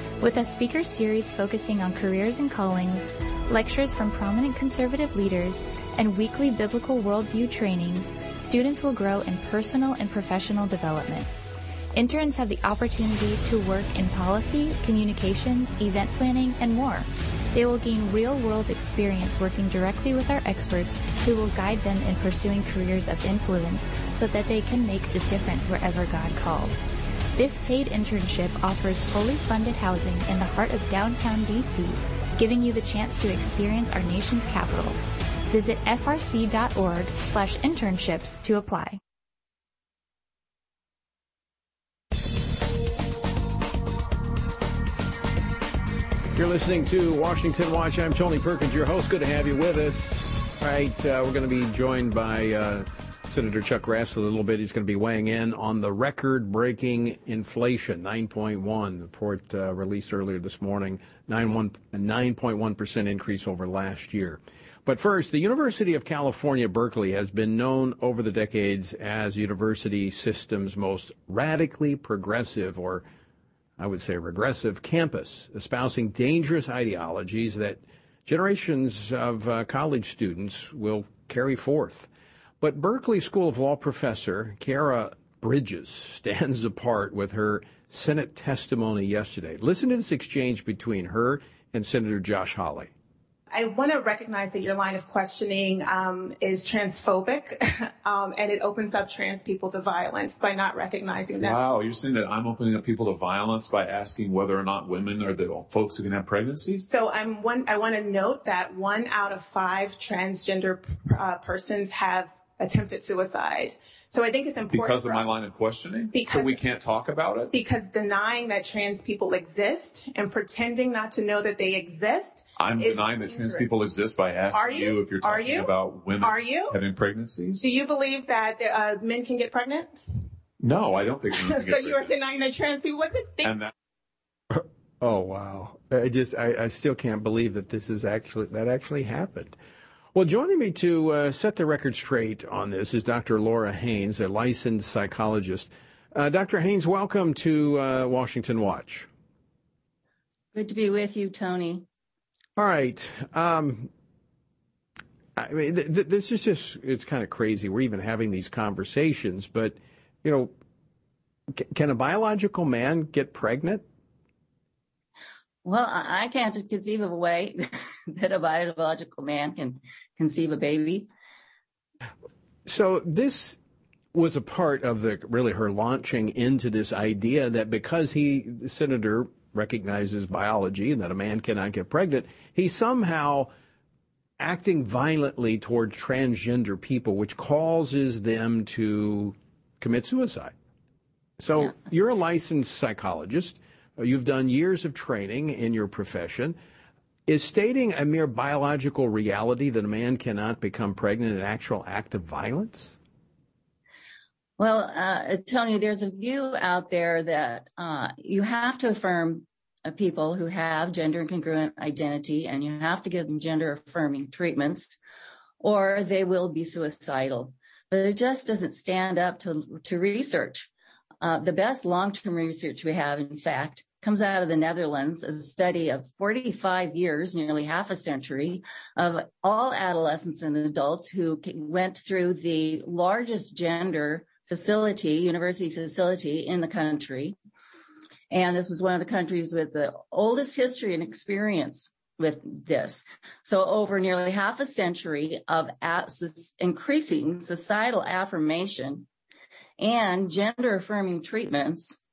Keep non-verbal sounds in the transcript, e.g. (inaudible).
With a speaker series focusing on careers and callings, lectures from prominent conservative leaders, and weekly biblical worldview training, students will grow in personal and professional development. Interns have the opportunity to work in policy, communications, event planning, and more. They will gain real-world experience working directly with our experts who will guide them in pursuing careers of influence so that they can make a difference wherever God calls. This paid internship offers fully funded housing in the heart of downtown DC, giving you the chance to experience our nation's capital. Visit frc.org slash internships to apply. You're listening to Washington Watch. I'm Tony Perkins, your host. Good to have you with us. All right, uh, we're going to be joined by uh, Senator Chuck Grassley a little bit. He's going to be weighing in on the record-breaking inflation, 9.1 The report uh, released earlier this morning, 9.1 percent increase over last year. But first, the University of California, Berkeley has been known over the decades as university system's most radically progressive or I would say regressive campus, espousing dangerous ideologies that generations of uh, college students will carry forth. But Berkeley School of Law professor Khiara Bridges (laughs) stands apart with her Senate testimony yesterday. Listen to this exchange between her and Senator Josh Hawley. I want to recognize that your line of questioning um, is transphobic, (laughs) um, and it opens up trans people to violence by not recognizing that. Wow, you're saying that I'm opening up people to violence by asking whether or not women are the folks who can have pregnancies? So I'm one. I want to note that one out of five transgender uh, persons have attempted suicide. So I think it's important because of my line of questioning. Because so we can't talk about it because denying that trans people exist and pretending not to know that they exist I'm denying that trans people exist by asking you? you? if you're talking you? about women Are you? having pregnancies. Do you believe that uh, men can get pregnant? No, I don't think men can (laughs) so get you are denying that trans people exist? And that. (laughs) Oh wow! I just I, I, still can't believe that this is actually that actually happened. Well, joining me to uh, set the record straight on this is Dr. Laura Haynes, a licensed psychologist. Uh, Dr. Haynes, welcome to uh, Washington Watch. Good to be with you, Tony. All right. Um, I mean, th- th- this is just, it's kind of crazy. We're even having these conversations, but, you know, c- can a biological man get pregnant? Well, I can't conceive of a way (laughs) that a biological man can conceive a baby. So this was a part of the really her launching into this idea that because he, Senator recognizes biology and that a man cannot get pregnant, he's somehow acting violently toward transgender people, which causes them to commit suicide. So yeah. you're a licensed psychologist. You've done years of training in your profession. Is stating a mere biological reality that a man cannot become pregnant an actual act of violence? Well, uh, Tony, there's a view out there that uh, you have to affirm uh, people who have gender incongruent identity and you have to give them gender affirming treatments or they will be suicidal. But it just doesn't stand up to, to research. Uh, the best long-term research we have, in fact, comes out of the Netherlands, a study of 45 years, nearly half a century, of all adolescents and adults who went through the largest gender facility, university facility in the country. And this is one of the countries with the oldest history and experience with this. So over nearly half a century of increasing societal affirmation and gender affirming treatments,